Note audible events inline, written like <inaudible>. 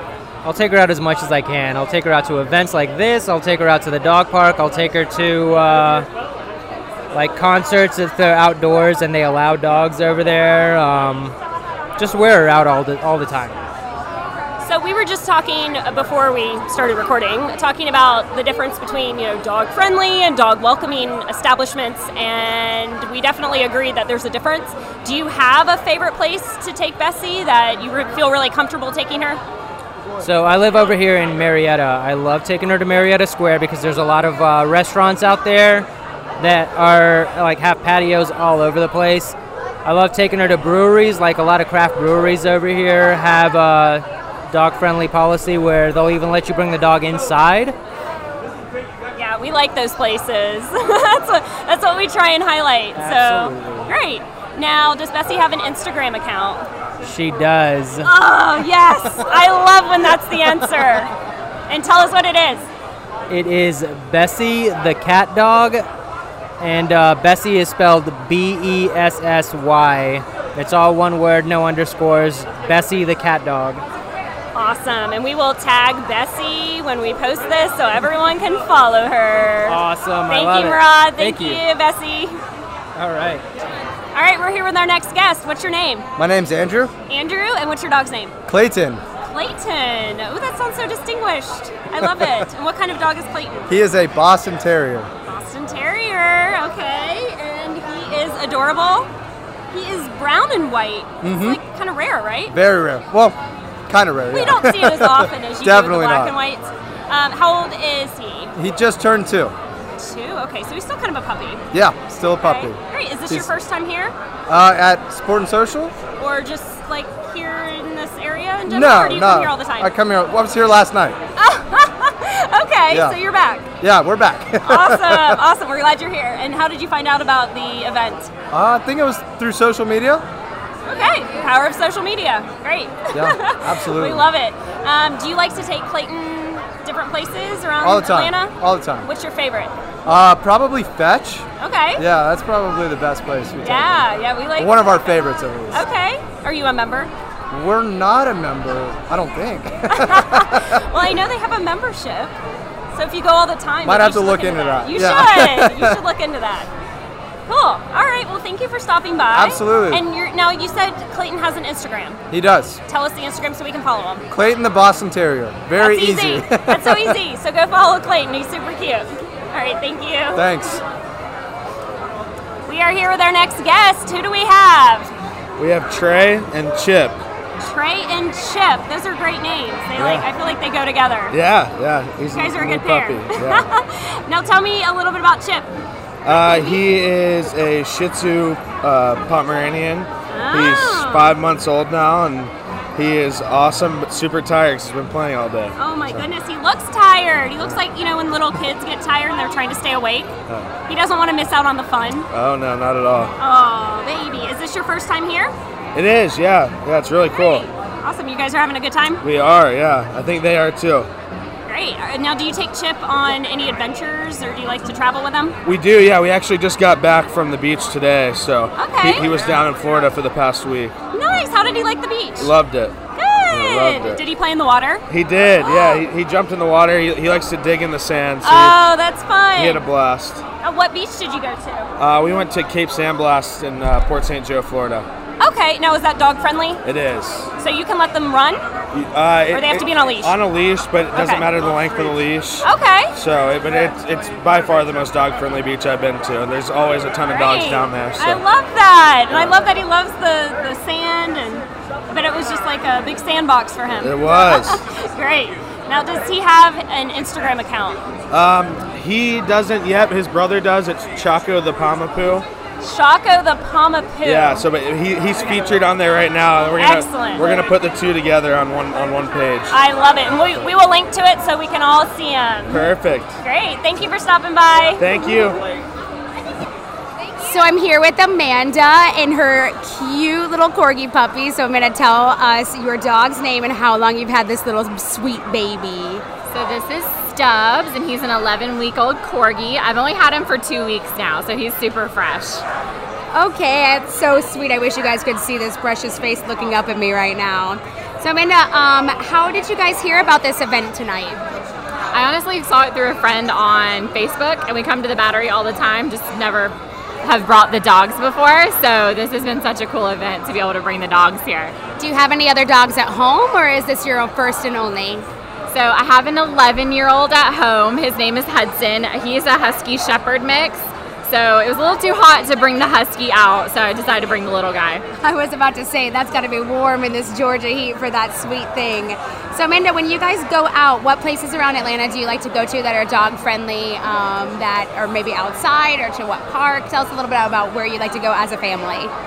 I'll take her out as much as I can. I'll take her out to events like this. I'll take her out to the dog park. I'll take her to uh, like concerts if they're outdoors and they allow dogs over there. Um, just wear her out all the all the time. So we were just talking uh, before we started recording, talking about the difference between you know dog friendly and dog welcoming establishments, and we definitely agree that there's a difference. Do you have a favorite place to take Bessie that you re- feel really comfortable taking her? So I live over here in Marietta. I love taking her to Marietta Square because there's a lot of uh, restaurants out there that are like have patios all over the place. I love taking her to breweries, like a lot of craft breweries over here have a dog-friendly policy where they'll even let you bring the dog inside. Yeah, we like those places. <laughs> that's what that's what we try and highlight. So Absolutely. great. Now, does Bessie have an Instagram account? <laughs> She does. Oh yes, I love when that's the answer. And tell us what it is. It is Bessie the cat dog, and uh, Bessie is spelled B E S S Y. It's all one word, no underscores. Bessie the cat dog. Awesome. And we will tag Bessie when we post this so everyone can follow her. Awesome. I Thank love you, it. Rod. Thank, you. you, Bessie. All right. All right, we're here with our next guest. What's your name? My name's Andrew Andrew, and what's your dog's name? Clayton. Clayton. Oh, that sounds so distinguished. I love it. and what kind of dog is Clayton? He is a Boston Terrier. Boston Terrier. Okay. And he is adorable. He is brown and white. It's Mhm. Mm-hmm. like kind of rare, right? Very rare. Well, kind of rare. We yeah. don't see <laughs> it as often as you Definitely do with the black not. and whites. Um, how old is he? He just turned two. Two. Okay, so he's still kind of a puppy. Yeah, still a puppy. Okay. Great. Is this your He's- first time here, Uh, at Sport and Social? or just like here in this area in general, no, or do you no. come here all the time? I come here. well, I was here last night. <laughs> okay, Yeah. so you're back. Yeah, we're back. <laughs> Awesome, <laughs> awesome. We're glad you're here. And how did you find out about the event? Uh, I think it was through social media. Okay, power of social media. Great. Yeah, <laughs> absolutely. we love it. Um, do you like to take Clayton different places around All the time. Atlanta? All the time. What's your favorite? Uh, probably Fetch. Okay. Yeah, that's probably the best place we take Yeah, yeah, we like. them. One of our favorites, at least. Okay. Are you a member? We're not a member, I don't think. <laughs> Well, I know they have a membership. So if you go all the time, Might you have to should look into that. You Yeah. <laughs> should. you should look into that. Cool. All right. Well, thank you for stopping by. Absolutely. And you're, now you said Clayton has an Instagram. he does. Tell us the Instagram so we can follow him. Clayton the Boston Terrier. Very That's easy. easy. <laughs> That's so easy. So go follow Clayton. He's super cute. All right. Thank you. Thanks. We are here with our next guest. Who do we have? We have Trey and Chip. Trey and Chip. Those are great names. They like. Yeah. I feel like they go together. Yeah, yeah. He's You guys a are a new good pair. <laughs> puppy, yeah. now tell me a little bit about Chip. uh, he is a Shih Tzu uh, Pomeranian. Oh. He's five months old now, and he is awesome, but super tired 'cause he's been playing all day. Oh my goodness, he looks tired. He looks like, you know, when little kids get tired and they're trying to stay awake. Uh, He doesn't want to miss out on the fun. oh no, not at all. Oh, baby. Is this your first time here? It is, yeah, yeah. It's really cool. Awesome. You guys are having a good time? We are, yeah. I think they are too. Great. All right, Now, do you take Chip on any adventures or do you like to travel with him? We do, yeah. We actually just got back from the beach today, so Okay. he, he was down in Florida for the past week. Nice. How did he like the beach? Loved it. Good. loved it. Did he play in the water? He did, yeah. He, he jumped in the water. He, he likes to dig in the sand. So he- Oh, that's fun. he, had a blast. Uh, what beach did you go to? Uh, we went to Cape Sandblast in uh, Port St. Joe, Florida. Okay. Now, is that dog friendly? It is. So you can let them run? You- Uh, Or it- they have to it- be on a leash? On a leash, but it doesn't Okay. matter the length of the leash. Okay. So, it, but it's it's by far the most dog-friendly beach I've been to. And there's always a ton of dogs Great. down there. So. I love that. And I love that he loves the, the sand and but it was just like a big sandbox for him. It was. <laughs> Great. Now, does he have an Instagram account? Um, he doesn't yet. His brother does. It's Chaco the Pamapoo. Shaco the Pomapoo. Yeah. So, but he, he's featured on there right now. We're gonna, Excellent. We're gonna put the two together on one on one page. I love it. And we, we will link to it so we can all see him. Perfect. Great. Thank you for stopping by. Thank you. So I'm here with Amanda and her cute little corgi puppy. So I'm going to tell us your dog's name and how long you've had this little sweet baby. So this is Stubbs, and he's an 11 week old corgi. I've only had him for two weeks now, so he's super fresh. Okay, it's so sweet. I wish you guys could see this precious face looking up at me right now. So Amanda, um, how did you guys hear about this event tonight? I honestly saw it through a friend on Facebook, and we come to the battery all the time, just never have brought the dogs before. So this has been such a cool event to be able to bring the dogs here. Do you have any other dogs at home, or is this your first and only? So I have an 11 year old at home. His name is Hudson. He's a Husky Shepherd mix. So it was a little too hot to bring the Husky out, so I decided to bring the little guy. I was about to say that's got to be warm in this Georgia heat for that sweet thing. So Amanda, when you guys go out, what places around Atlanta do you like to go to that are dog friendly? Um, that are maybe outside or to what park? Tell us a little bit about where you like to go as a family.